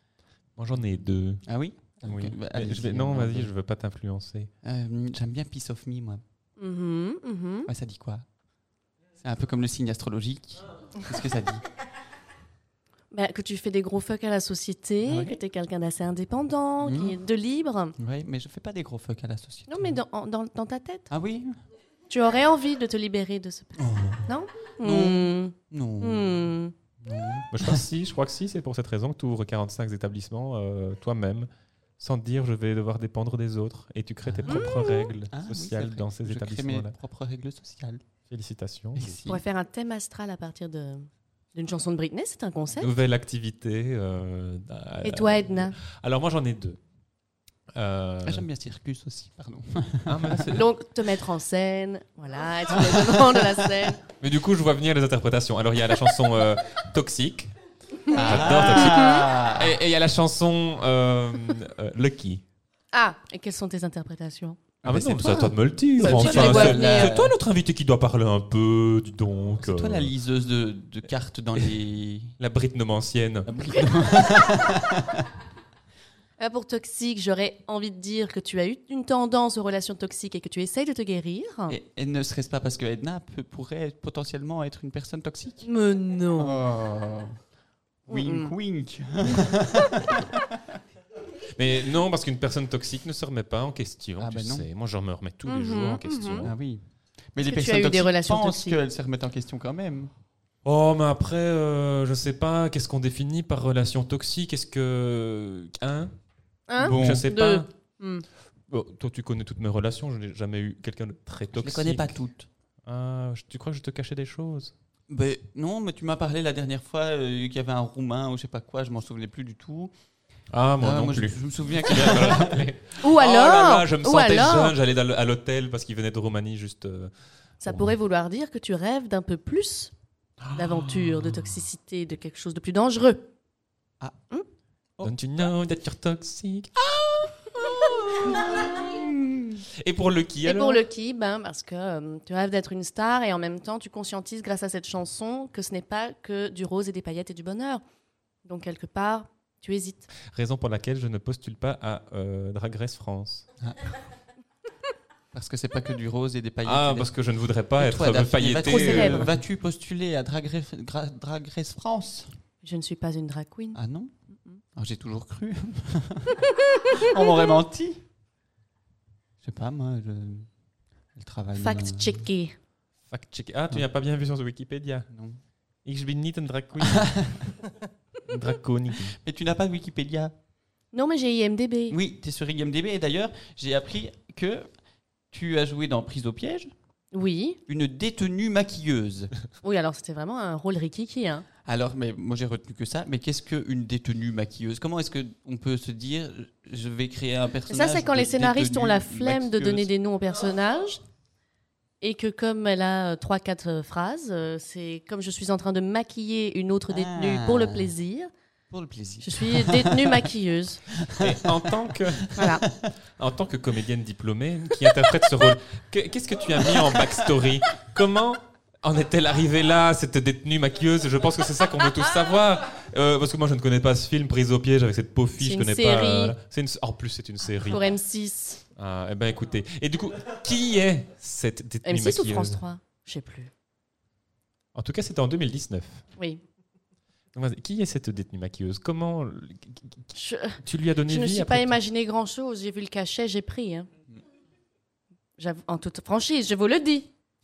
Moi, j'en ai deux. Ah oui, Oui. Ok, bah, Mais allez-y, je vais- non, alors. vas-y, je veux pas t'influencer. Euh, J'aime bien Piece of Me, moi. Mhm, mhm. Ouais, ça dit quoi C'est un peu comme le signe astrologique. Ah. Qu'est-ce que ça dit Bah, que tu fais des gros fuck à la société, Ouais. que tu es quelqu'un d'assez indépendant, Mhm. qui est de libre. Ouais, mais je fais pas des gros fuck à la société. Non, mais dans, en- dans- dans ta tête, Ah oui tu aurais envie de te libérer de ce. Non Non. Mhm, Non. mhm. Moi, je pense si, je crois que si, c'est pour cette raison que tu ouvres 45 établissements euh, toi-même, sans te dire je vais devoir dépendre des autres, et tu crées tes Ah. propres règles Ah oui, sociales c'est vrai. dans ces je crée mes établissements-là. propres règles sociales. Félicitations. On pourrait faire un thème astral à partir de d'une chanson de Britney, c'est un concept. Nouvelle activité. euh, à- Et toi, Edna Alors moi j'en ai deux. Euh, Ah, J'aime bien Circus aussi, pardon. ah, mais, là, c'est- Donc, te mettre en scène, voilà, être le devant de la scène. Mais du coup je vois venir les interprétations. Alors il y a la chanson euh, Toxique Ah, Eh, et et il y a la chanson euh, euh, Lucky. Ah, et quelles sont tes interprétations Ah bah, mais c'est non, toi. ça te me le dire. Bah, tu enfin, les vois c'est venir. c'est toi notre invité qui doit parler un peu, dis donc. C'est toi euh, la liseuse de, de cartes dans les. La britnomancienne. Ah, Pour toxique, j'aurais envie de dire que tu as eu une tendance aux relations toxiques et que tu essayes de te guérir. Et, et ne serait-ce pas parce que Edna peut- pourrait potentiellement être une personne toxique Mais non. Oh. Wink, wink. Mm-hmm. Mais non, parce qu'une personne toxique ne se remet pas en question. Ah tu bah non. sais. Moi, je me remets tous les Mhm, jours en question. mhm. Ah oui. Mais les que tu as personnes eu des toxiques relations pensent toxiques qu'elles se remettent en question quand même. Oh, mais après, euh, je sais pas, qu'est-ce qu'on définit par relation toxique Est-ce que. Un Hein Bon. Je sais Deux. pas. Hmm. Bon, toi, tu connais toutes mes relations, je n'ai jamais eu quelqu'un de très Je ne toxique. les connais pas toutes. Ah, je- tu crois que je te cachais des choses Ben, non, mais tu m'as parlé la dernière fois euh, qu'il y avait un Roumain ou je sais pas quoi, je m'en souvenais plus du tout. Ah, moi Ah, non moi, je, plus. je me souviens que. Ou Ou alors, Oh Je me ou sentais alors, jeune, j'allais dans le- à l'hôtel parce qu'il venait de Roumanie juste. euh, ça pourrait vouloir dire que tu rêves d'un peu plus d'aventure, Ah. de toxicité, de quelque chose de plus dangereux. Oh. Don't you know that you're toxic Et pour le qui Et alors pour le qui, ben, parce que euh, tu rêves d'être une star et en même temps, tu conscientises grâce à cette chanson que ce n'est pas que du rose et des paillettes et du bonheur. Donc, quelque part, tu hésites. Raison pour laquelle je ne postule pas à euh, Drag Race France. Parce que c'est pas que du rose et des paillettes. Ah, parce que je ne voudrais pas être euh, pailleté. Trop Vas-tu célèbre. vas-tu postuler à Drag Race, Gra- Drag Race France Je ne suis pas une drag queen. Ah non Ah, J'ai toujours cru. On m'aurait menti. Je sais pas, moi, je... elle travaille. euh, Fact checké. Fact check. Ah, tu n'as pas bien vu sur Wikipédia. non. Ich bin nicht ein Drag Queen. Draconique. Mais tu n'as pas de Wikipédia. Non, mais j'ai IMDB. Oui, tu es sur IMDB. Et d'ailleurs, j'ai appris que tu as joué dans Prise au piège Oui. une détenue maquilleuse. Oui, alors c'était vraiment un rôle rikiki. Hein. Alors, mais moi j'ai retenu que ça. Mais qu'est-ce qu'une détenue maquilleuse Comment est-ce que on peut se dire je vais créer un personnage Ça, c'est quand de les scénaristes ont la détenue flemme de maquilleuse donner des noms aux personnages. Et que comme elle a 3-4 phrases, euh, c'est comme je suis en train de maquiller une autre détenue Ah. pour le plaisir. pour le plaisir. Je suis détenue maquilleuse. Et en tant que, Voilà. en tant que comédienne diplômée qui interprète ce rôle, que- qu'est-ce que tu as mis en backstory Comment en est-elle arrivée là, cette détenue maquilleuse Je pense que c'est ça qu'on veut tous savoir. Euh, parce que moi, je ne connais pas ce film, Prise au piège avec cette pauvre fille. C'est je une connais pas. série. euh, c'est une, en plus, c'est une série. Pour M6. Ah, eh ben écoutez. Et du coup, qui est cette détenue M6 ou maquilleuse France 3 Je sais plus. En tout cas, c'était en 2019. Oui. Donc, vas-y, Qui est cette détenue maquilleuse Comment Je, tu lui as donné je ne vie suis après pas tout imaginé grand-chose. J'ai vu le cachet, j'ai pris. hein. J'avoue- En toute franchise, je vous le dis.